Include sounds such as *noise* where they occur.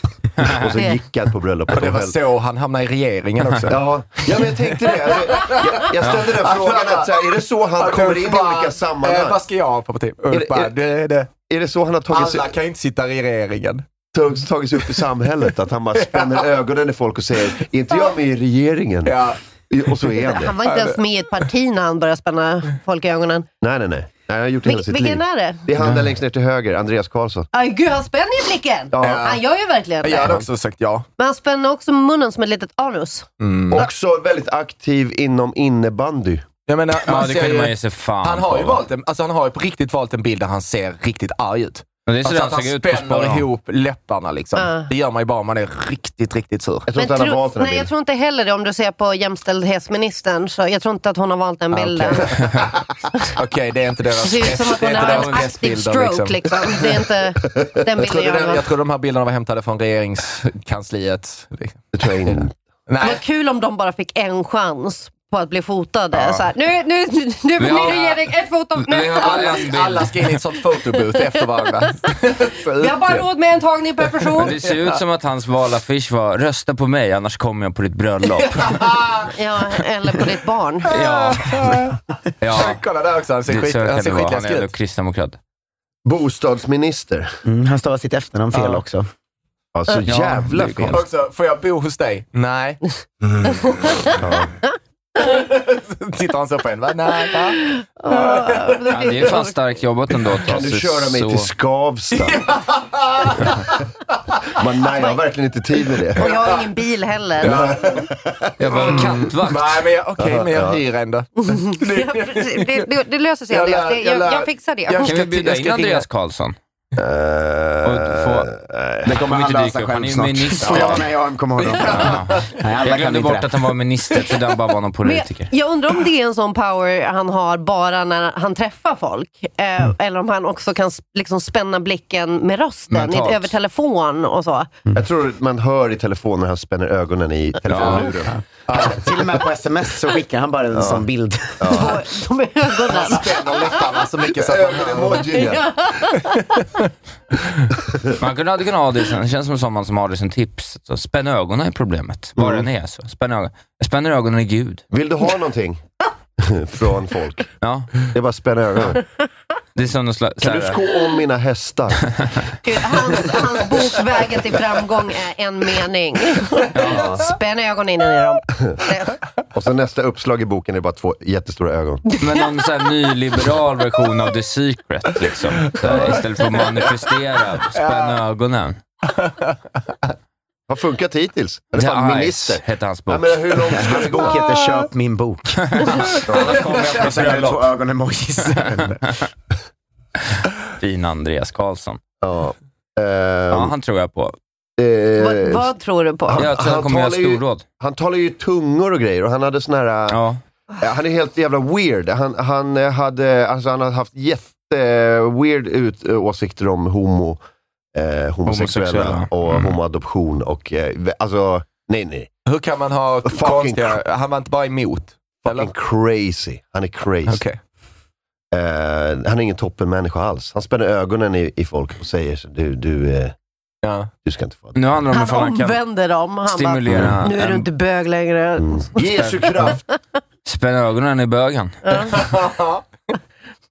och så gick han på bröllopet. Och det var höll- så han hamnade i regeringen *laughs* också. Ja, ja men jag tänkte det. Jag, jag, jag ställde den frågan, att, så här, är det så han kommer in i olika Alltså, Eh, sammanhang? vad ska jag ha på typ? Är det- Ulf bara, är- det, det. Är det så han har tagit sig, Alla kan ju inte sitta i regeringen. tagit, tagit sig upp i samhället? Att han bara spänner ögonen i folk och säger, är inte jag med i regeringen? Ja. Och så är han det. Han var inte ens med i ett parti när han började spänna folk i ögonen. Nej, nej, nej. nej han har gjort det hela Vil- sitt liv. vilken är det? Det är han där längst ner till höger, Andreas Karlsson. Aj, gud, han spänner ju blicken! Ja. Han gör ju verkligen Jag hade det. också sagt ja. Men han spänner också munnen som ett litet anus. Mm. Också väldigt aktiv inom innebandy. Jag menar, Ja, man det ser kunde ju- man ge sig fan han har ju på, va? valt en, alltså han har ju på riktigt valt en bild där han ser riktigt arg ut. Men Det är så Alltså att den han såg ut på spänner Sporrong. ihop läpparna liksom. Ja. Det gör man ju bara om man är riktigt, *laughs* riktigt sur. Jag tror inte Men han har tro- valt den här nej, jag bilden. tror inte heller det. Om du ser på jämställdhetsministern, så jag tror inte att hon har valt den okej. bilden. Okej, det är inte Det deras *laughs* ser ut som att det är hon inte har deras en aktiv pressbilder, stroke. Liksom. Det är inte den Jag tror, bilden jag den, har. jag tror de här bilderna var hämtade från regeringskansliet. Det tror jag inte. Nej, Vad kul om de bara fick en chans på att bli fotade. Så här, nu, nu, nu, nu blir har- det regering, ett foto, Vi har nästa. bara en bild. alla ska in i ett sånt fotobooth efter varandra. Vi har bara råd med en tagning per person. Men *laughs* det ser ut som att hans valaffisch var “Rösta på mig, annars kommer jag på *laughs* ditt bröllop”. Ja, eller på ditt barn. ja. ja. Kolla där också, han ser Det, skit- så kan han det ser vara. Han är skitläskig ändå ut. kristdemokrat. Bostadsminister. Mm, han stavar sitt efternamn fel Ja. också. Alltså Ja, jävla det är fel. Också, får jag bo hos dig? Nej. *laughs* Sitter han så på en? Va? Nej, va? Ja, det är fan starkt jobbat ändå att ta Kan du sig köra mig så... till *laughs* Skavsta? Men nej, jag har verkligen inte tid med Och det. jag har ingen bil heller. Jag behöver kattvakt. Nej, men jag- *laughs* okej, men jag hyr ändå. *laughs* Ja, precis. Det, det, det löser sig Jag Andreas. lär- Det- jag Jag, lär- jag fixar det. jag- Kan vi bjuda Jag ska in ringa. Andreas Karlsson? Eh, få- nej. Det kommer Men ju han inte dyka löser upp. Han är ju själv snart. Ja, minister. nej, jag kommer ihåg honom. *laughs* Ja. Nej, Jag alla kan glömde inte bort det. att han var minister, så han bara var någon Men jag, politiker. jag undrar om det är en sån power han har bara när han träffar folk. Eh, Mm. Eller om han också kan s- liksom spänna blicken med rösten, Mentalt. inte över telefon och så. Jag tror man hör i telefonen när han spänner ögonen i telefonluren. Till och med på sms så skickar han bara en sån bild. Två- *laughs* De ögonen. Spänner läpparna så mycket så att man hör. Ögonemojin, ja. Man kunde aldrig kunna ha det, sen. det känns som someone som har det som tips. Så spänn ögonen är problemet, vad Mm. den är. Så. Spänn ögonen. Jag spänner ögonen i Gud. Vill du ha någonting *laughs* från folk? Ja, Det är bara att spänna ögonen. det är som någon slags... Kan du så här- sko om mina hästar? Gud, Hans, hans bok Vägen till framgång är en mening. Spänn ögonen innan i dem. Eh, Det- Och så nästa uppslag i boken är bara två jättestora ögon. Men någon så här nyliberal version av The Secret. Liksom. Så här, istället för att manifestera, spänn ögonen. Har funkat hittills. Han är The fan Eyes minister. hette hans bok. Jag menar, hur långt ska det Hans gå? *laughs* bok heter Köp min bok. Annars kommer jag på Och *laughs* sen är det två bröllop. *laughs* ögonemojis. Fin Andreas Karlsson. Ja. Ja, Ehm, han tror jag på. eh, Vad, vad tror du på? Jag tror han han kommer göra talar ju- storråd. Han talar ju tungor och grejer och han hade sån här... Ja. Eh, Han är helt jävla weird. Han, han, eh, hade, alltså, han har haft jätte-weird ut, eh, åsikter om homo, eh, homosexuella Homosexuella. och Mm. homoadoption. Och, eh, vä- alltså, nej nej. Hur kan man ha Fucking konstiga... Han var inte bara emot? Fucking crazy. Han är crazy. Okej. Eh, han är ingen toppenmänniska alls. Han spänner ögonen i, i folk och säger så, du, du, eh, Ja. du ska inte få det. Nu handlar det om ifall Han han kan omvänder dem. Han bara, stimulera... nu är du en- inte bög längre. Mm. Jesu kraft! Spänn ögonen i bögen.